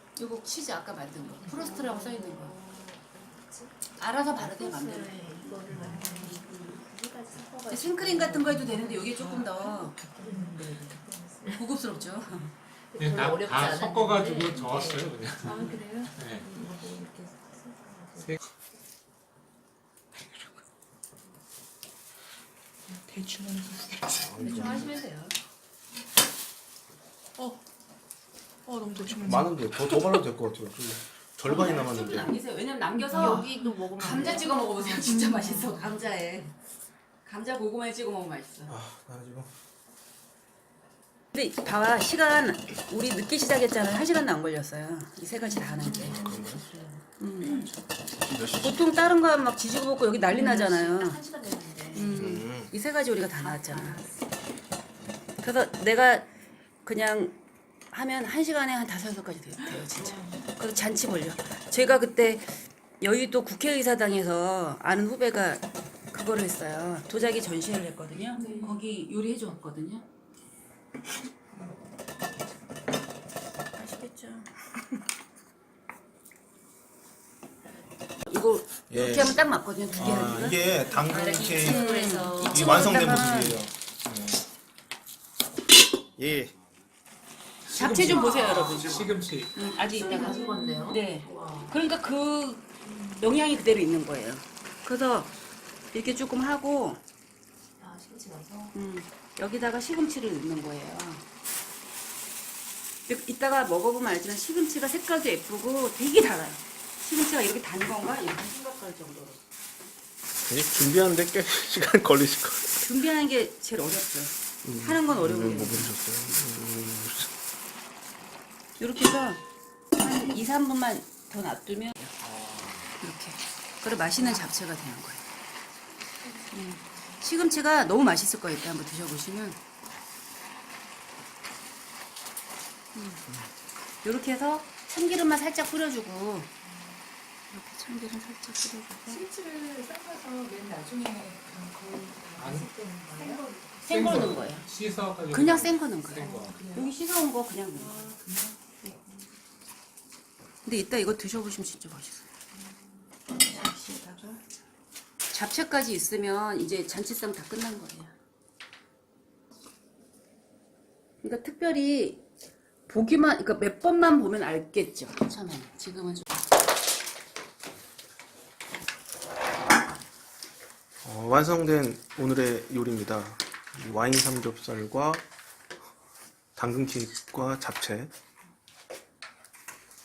이거 치즈 아까 만든 거. 프로스트라고 써 있는 거. 알아서 바르세요 맘대로. 만드는 생크림 같은 거 해도 되는데 이게 조금 더 고급스럽죠. 네, 다, 어렵지 다 않았는데. 섞어가지고 저었어요 그냥. 아 그래요? 네. 대충 대충 하시면 돼요. 어 너무 대충 많은데 더, 더 발라도 될 것 같아요. 좀 절반이 좀 남았는데. 남기세요. 왜냐면 남겨서 여기도 먹으면 안 감자 돼요? 찍어 먹어보세요. 진짜 맛있어. 감자에 감자 고구마에 찍어 먹으면 맛있어. 아, 나 지금 근데 봐봐 시간 우리 늦게 시작했잖아요. 한 시간도 안 걸렸어요. 이 세 가지 다 하는데. 음. 몇 시? 보통 다른 거 막 지지고 먹고 여기 난리 나잖아요. 한 시간 됐는데. 음. 이 세 가지 우리가 다 나왔잖아. 그래서 내가 그냥 하면 한 시간에 한 다섯 여섯 가지 돼요, 돼요 진짜. 그래서 잔치 벌려. 제가 그때 여의도 국회의사당에서 아는 후배가 그거를 했어요. 도자기 전시회를 했거든요. 거기 요리해 주었거든요. 아시겠죠? 이거 예. 이렇게 하면 딱 맞거든요. 두 개 아, 하기가. 이게 당근 케이크 그래서 이 완성된 모습이에요. 네. 예. 잡채 좀 보세요, 여러분. 시금치. 음, 아직 있다가. 다 죽었네요. 네. 와. 그러니까 그 영양이 그대로 있는 거예요. 그래서 이렇게 조금 하고 아 시금치 넣어서. 음, 여기다가 시금치를 넣는 거예요. 이- 이따가 먹어보면 알지만 시금치가 색깔도 예쁘고 되게 달아요. 시금치가 이렇게 단 건가? 이렇게 생각할 정도로. 예, 준비하는데 꽤 시간 걸리실 것 같아요. 준비하는 게 제일 어렵죠. 하는 건뭐 어려운데. 보셨어요? 음, 이렇게 해서 한 2, 3분만 더 놔두면 이렇게. 그리고 맛있는 잡채가 되는 거예요. 음. 시금치가 너무 맛있을 거예요. 이따 한번 드셔보시면. 이렇게 해서 참기름만 살짝 뿌려주고 이렇게 참기름 살짝 뿌려주고 스위치를 삶아서 맨 나중에 그냥 거의 거예요? 생거 넣은 거예요. 씻어가지고. 그냥 생거 넣은 거예요. 여기 씻어온 거 그냥 넣은 거예요. 근데 이따 이거 드셔보시면 진짜 맛있어요. 잡채에다가 잡채까지 있으면 이제 잔치상 다 끝난 거예요. 그러니까 특별히 보기만, 그러니까 몇 번만 보면 알겠죠. 처음에는. 지금은 좀. 어, 완성된 오늘의 요리입니다. 이 와인 삼겹살과 당근 케이크와 잡채.